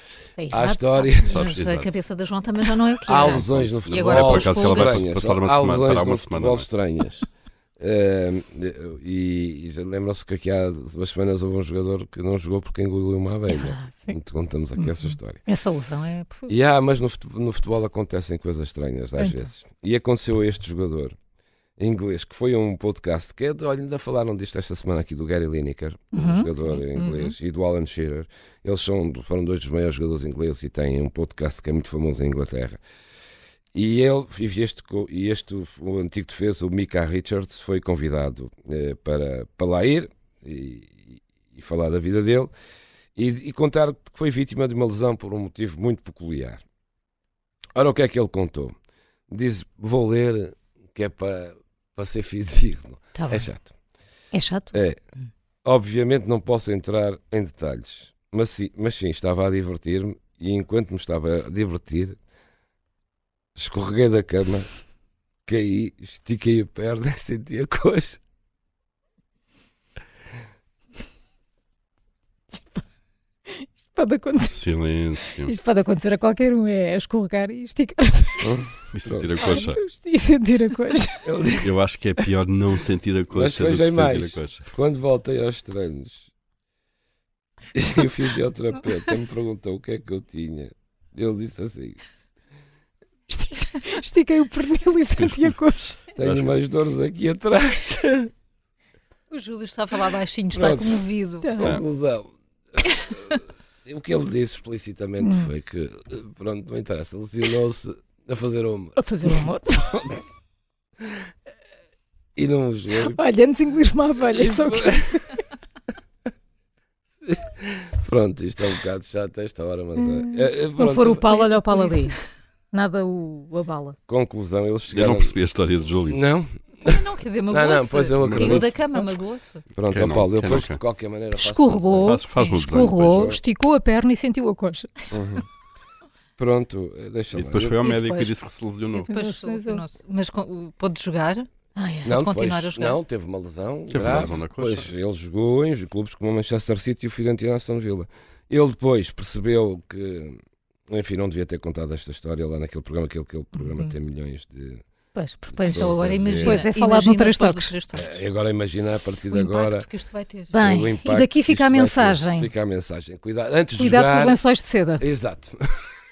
Sei Há lá, história. Mas a exato. cabeça da João também já não é aqui. Há não é? lesões no E futebol. agora é por acaso que ela vai estranhas. é? passar uma Há semana- lesões parar uma no semana, futebol não é? estranhas. Ahm, e e já lembram-se que aqui há duas semanas houve um jogador que não jogou porque engoliu uma É abelha. Ah, verdade. sim. Muito contamos aqui essa história. Essa lesão é. E há, mas no futebol, no futebol acontecem coisas estranhas às Então. vezes. E aconteceu a este jogador em inglês, que foi a um podcast que é, de- olha, ainda falaram disto esta semana aqui do Gary Lineker, um Uhum. jogador inglês, e do Alan Shearer. Eles são, foram dois dos maiores jogadores ingleses e têm um podcast que é muito famoso em Inglaterra. E ele, e este, co- e este o antigo defesa, o Mika Richards, foi convidado eh, para, para lá ir e, e falar da vida dele e, e contar que foi vítima de uma lesão por um motivo muito peculiar. Ora, o que é que ele contou? Diz: Vou ler que é para, para ser fidedigno. Tá bem. É chato. É chato. É. Hum. Obviamente não posso entrar em detalhes, mas sim, mas sim estava a divertir-me e enquanto me estava a divertir, escorreguei da cama, caí, estiquei a perna e senti a coxa. pode acontecer. Silêncio. Isto pode acontecer a qualquer um, é escorregar e esticar E sentir a coxa. e sentir a coisa. Eu acho que é pior não sentir a coxa do que coisa é sentir mais. a coxa. Quando voltei aos treinos e o fisioterapeuta me perguntou o que é que eu tinha, ele disse assim: Estica- Estiquei o pernil e senti a coxa. Tenho Acho que- umas dores aqui atrás. O Júlio está a falar baixinho, está Pronto. comovido. Então, Ah. Conclusão. Eh, o que ele disse explicitamente Hum. foi que, eh, pronto, não interessa, lesionou-se a fazer uma. a fazer um amor. E não jogou. Olha, antes engolir uma abelha, só que Pronto, isto é um bocado chato a esta hora, mas é. é, é, Hum. se não pronto, for o Paulo, olha o Paulo Por ali. Nada o o abala. Conclusão, eles Eu chegaram. não percebi a história do Júlio. Não? Ah, Não, não, quer dizer, magoou-se. não, pois eu Caiu acredito. da cama, magoou-se. Pronto, Quem ó não? Paulo, eu Quem depois não quer? de qualquer maneira. faço Escorregou. Faz- Faz-me o desenho. Escorregou, depois. esticou a perna e sentiu a coxa. Uhum. Pronto, eh, deixa depois. E lá. depois foi ao E médico e depois- disse que se E lesionou. depois, Não sei, o nosso- mas con- pode jogar? Ai, ai. não, depois, continuar a jogar. não, teve uma lesão. Teve uma grave. lesão na coxa. Pois ele jogou em clubes como o Manchester City e o Fiorentina Aston Villa. Ele depois percebeu que, enfim, não devia ter contado esta história lá naquele programa, é aquele, aquele programa Uhum. tem milhões de. Pois, propõe-se Pois Então ao- é, agora é. imagina. Pois é, falado no imagina Três depois do Toques. Três Toques. Eh, Agora imagina a partir O de agora. impacto que isto vai ter. o Bem, e impacto daqui que fica isto a vai ter. mensagem. Fica a mensagem. Cuidado, antes de Cuidado com jogar. os lençóis de seda. Exato.